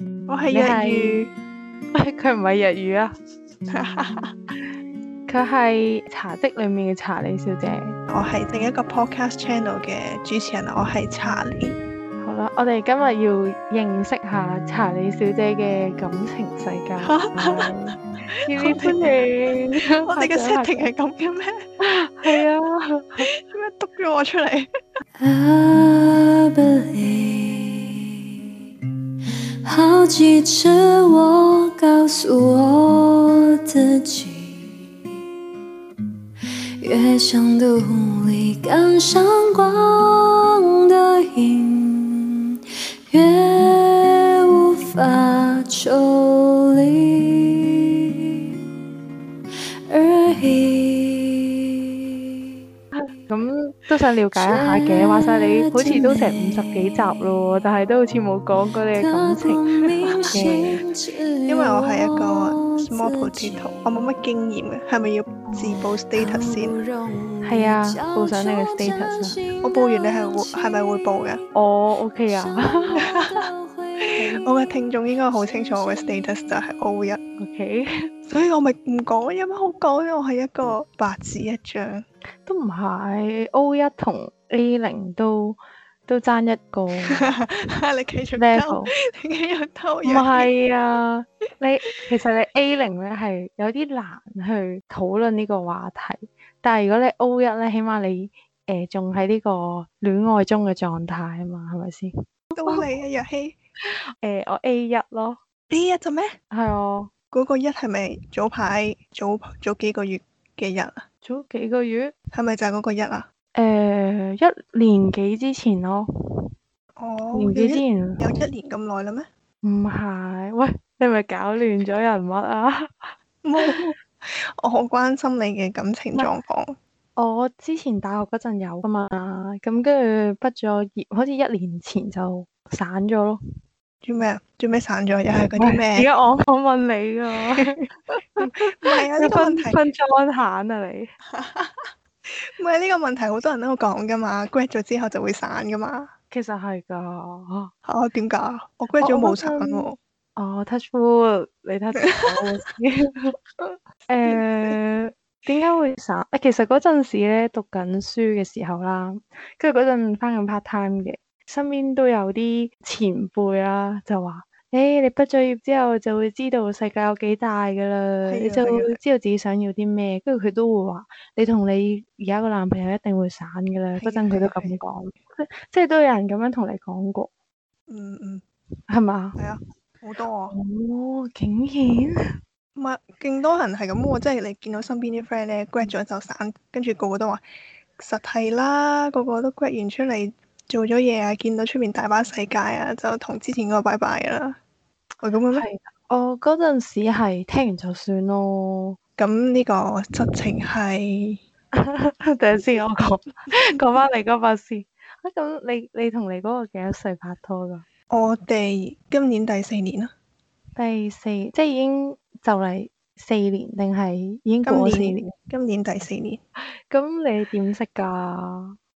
我係日語， 佢唔係日語啊，佢係茶職裡面嘅查理小姐。我係另一個 podcast channel 嘅主持人，啊我係查理。好啦，我哋今日要認識下查理小姐嘅感情世 界，熱烈歡迎！我哋嘅 setting 係咁嘅咩？係啊，做咩督咗我出 嚟？ I believe，好幾次我告訴我自己，越想独立赶上光的影，越无法抽离而已。咁都想了解一下嗯嘅。話晒你好似都成五十幾集咯，但係都好似冇講過你嘅感 情。因為我係一個 small potato，我冇乜經驗嘅，係咪要自報 status 先？係啊，報上你嘅 status 啊我報完你係會係咪會報嘅？我 OK 啊 我嘅聽眾應該好清楚我嘅 status 就係 O 一， ，OK，所以我咪唔講，有乜好講？因為我係一個白紙一張。 都唔係 O 一同 A 零都都爭一 個你繼續兜 level，，你繼續兜唔人。係啊，你其實你 A 零咧係有啲難去討論呢個話題，但係如果你 O 一咧，起碼你誒仲喺呢個戀愛中嘅狀態啊嘛，係咪 先？誒、到你啊，若曦我 A 一咯，呢一陣咩？係啊，嗰個一係咪早排早早幾個月嘅日啊？早幾個月，誒、係咪就係嗰個一啊？一年幾之前咯，哦，年有幾一之前。有一年咁耐啦咩？ 唔係，喂，你係咪搞亂咗人物啊！冇，我好關心你嘅感情狀況。我之前大學嗰陣有噶嘛，咁跟住畢咗業，好似一年前就散咗咯。做咩啊？做咩散咗？又係嗰啲而咩？家我我問你噶，唔係 啊，呢你個分問題分莊閒啊你？唔係呢個問題，好多人都講噶嘛。grad 咗之後就會散噶嘛。其實係㗎，嚇點解啊？我 grad 咗我冇我散嗰陣喎。哦 touch wood，你 touch 我誒點解會散？誒其實嗰陣時咧讀緊書嘅時候啦，跟住嗰陣翻緊 part time 嘅，身邊都有啲前輩啦，就話：誒、你畢咗業之後就會知道世界有幾大㗎啦，係你啊就係啊會知道自己想要啲咩。跟住佢都會話：你同你而家個男朋友一定會散㗎啦。係啊嗰陣佢係都啊咁係啊講，即即係都有人咁樣同你講過，嗯嗯，係嘛？係啊，好多啊。哦，竟然〜唔係，勁多人係咁喎，即係你見到身邊啲 friend 嗯咧 grad 咗就散，跟住個個都話實係啦，個個都 grad 完出嚟做咗嘢啊，見到出面大把世界啊，就同之前嗰個拜拜啦。係咁嘅咩？係，我嗰陣時係聽完就算咯。咁呢個實情係 等陣先，我講講翻你嗰把先。啊，咁你你同你嗰個幾多歲拍拖㗎？我哋今年第四年啊啦，第四，即係已經就嚟四年，定係已經過咗四今年年？今年第四年，咁你點識㗎？